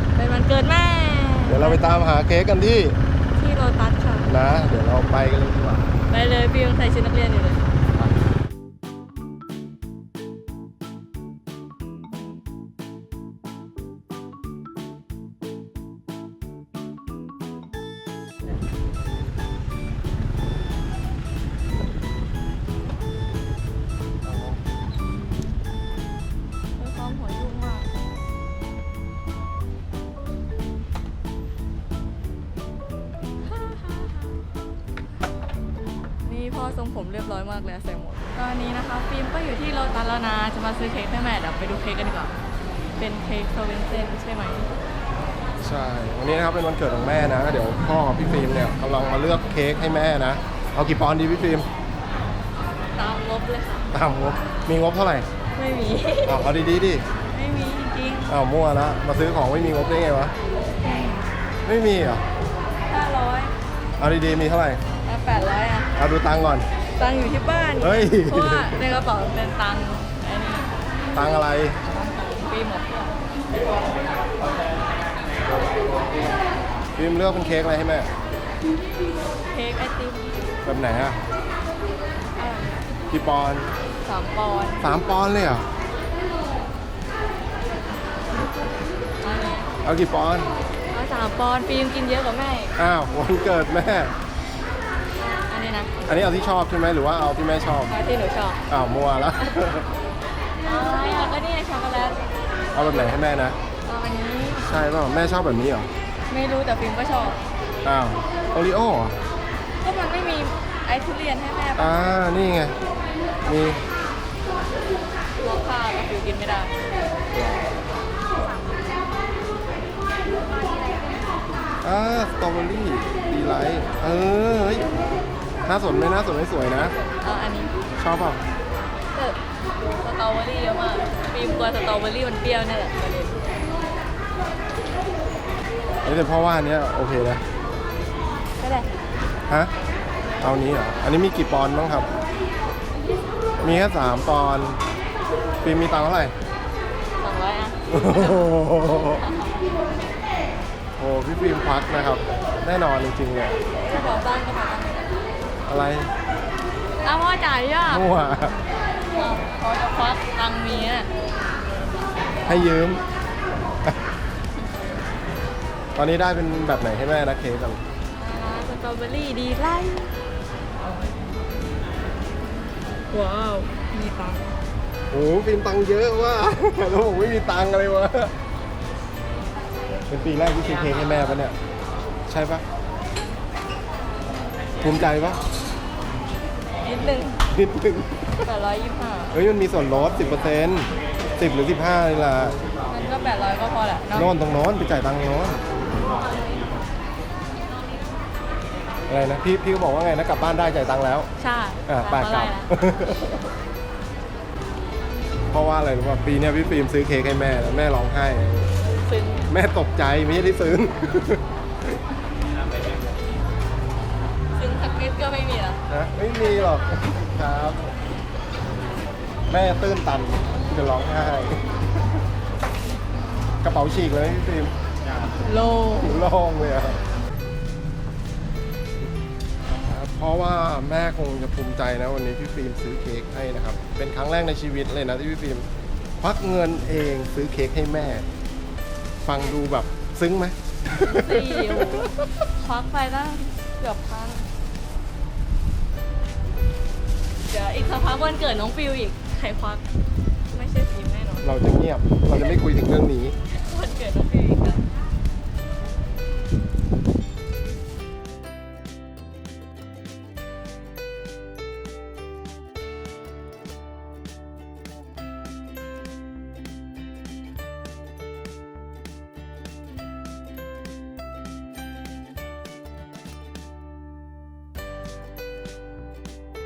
เป็นวันเกิดแม่ เดี๋ยวเราไปตามหาเค้กกันที่ที่โรตัสค่ะ นะ เดี๋ยวเราไปกันเลยดีกว่า ไปเลยฟิวใส่ชุดนักเรียนอยู่เลย ทรงผมเรียบร้อยมากเลยอะใส่หมวกตอนนี้นะคะ ฟิล์มก็อยู่ที่โรตัสแล้วนะ จะมาซื้อเค้กให้แม่เดี๋ยวไปดูเค้กกันดีกว่าเป็นเค้กสวินเซนใช่ไหมใช่วันนี้นะครับเป็นวันเกิดของแม่นะเดี๋ยวพ่อกับพี่ฟิล์มเนี่ยกำลังมาเลือกเค้กให้แม่นะ เอากี่ปอนด์ดีพี่ฟิล์มตามงบเลยค่ะตามงบมีงบเท่าไหร่ไม่มีอ้าวเอาดีๆดิไม่มีจริงอ้าวมั่วละมาซื้อของไม่มีงบได้ไงวะไม่มีเหรอห้าร้อยเอาดีๆมีเท่าไหร่แปดร้ อยอะเอาดูตังค์ก่อน ตังค์อยู่ที่บ้านเฮ้ย เพราะว่าในกระเป๋าเป็นตังค์ไอ้นี่ตังค์อะไรตังค์ของปีหมดฟิล์มเลือกเป็นเค้กอะไรให้แม่ เค้กไอติมแบบไหนอะอ่ากี่ปอนด์สามปอนด์สามปอนด์เลยเหรอ อันนี้เอากี่ปอนด์เอาสามปอนด์ฟิล์มกินเยอะกว่าแม่อีกอ้าววันเกิดแม่อั นนี้นะอันนี้เอาที่ชอบใช่ไหมหรือว่าเอาที่แม่ชอบเอาที่หนูชอบอ้าวมัวแล้ว อ๋อแล้วก็นี่ช็อกโกแลตเอาแบบไหนให้แม่นะเอาอันนี้ใช่เปล่าแม่ชอบแบบนี้เหรอไม่รู้แต่ฟิล์มก็ชอบ อ้าวโอริโอเหรอก็มันไม่มีไอทุเรียนให้แม่ปะอ่านี่ไงมีมอคค่ากับฟิวกินไม่ได้อ่าสตรอเบอรี่ดีไลท์เออเฮ้ย น่าสนไหมน่าสนไหมสวยนะ เอาอันนี้ชอบเปล่าแต่สตรอเบอรี่เยอะมากฟิล์มกลัวสตรอเบอรี่มันเปรี้ยวเนี่ยแหละประเด็นเอ้ยแต่พ่อว่าอันเนี้ยโอเคนะ ก็ได้ฮะ เอานี้เหรอ อันนี้มีกี่ปอนด์บ้างครับ มีแค่สามปอนด์ฟิล์มมีตังค์เท่าไหร่ สองร้อยอะโอ้โหโอ้พี่ฟิล์มควักนะครับ แน่นอนจริงๆเลยกระเป๋าตังค์กระเป๋าตังค์ อะไรอ้าวพ่อจ่ายอะมั่วอ้าวเขาจะควักตังค์มีอะให้ยืม ตอนนี้ได้เป็นแบบไหนให้แม่นะเค้กกันอ่าสตรอเบอรี่ดีไล่ว้าว มีตังค์โอ้ฟิล์มตังค์เยอะว่ะแล้วผมไม่มีตังค์อะไรวะเป็นปีแรกที่ซื้อเค้กให้แม่ปะเนี่ย ใช่ปะ ภูมิใจปะนิดหนึ่งนิดนึงแปดร้อยยี่สิบห้าเฮ้ยมันมีส่วนลด10% 10หรือ15นี่แหละมันก็แปดร้อยก็พอแหละเนาะโน่นตรงโน้นไปจ่ายตังค์ตรงโน้นอะไรนะพี่พี่ก็บอกว่าไงนะกลับบ้านได้จ่ายตังค์แล้ว ใช่อ่าไปกลับอะไรนะเพราะว่าอะไรรู้ป่ะปีเนี้ยพี่ฟิล์มซื้อเค้กให้แม่แล้วแม่ร้องไห้ ซึ้ง แม่ตกใจไม่ใช่ที่ซึ้ง ม่มีหรอกครับ แม่ตื้นตันจะร้องไห้กระเป๋าฉีกเลยพี่ฟิล์มโลโล่งเลยอะครับเพราะว่าแม่คงจะภูมิใจนะวันนี้พี่ฟิล์มซื้อเค้กให้นะครับ เป็นครั้งแรกในชีวิตเลยนะที่พี่ฟิล์มควักเงินเองซื้อเค้กให้แม่ ฟังดูแบบซึ้งไหมสี่โอ้โหควักไปตั้งเกือบพัน เดี๋ยวอีกสักพักวันเกิดน้องฟิวอีกใครควัก ไม่ใช่ฟิวแน่นอน เราจะเงียบ เราจะไม่คุยถึงเรื่องนี้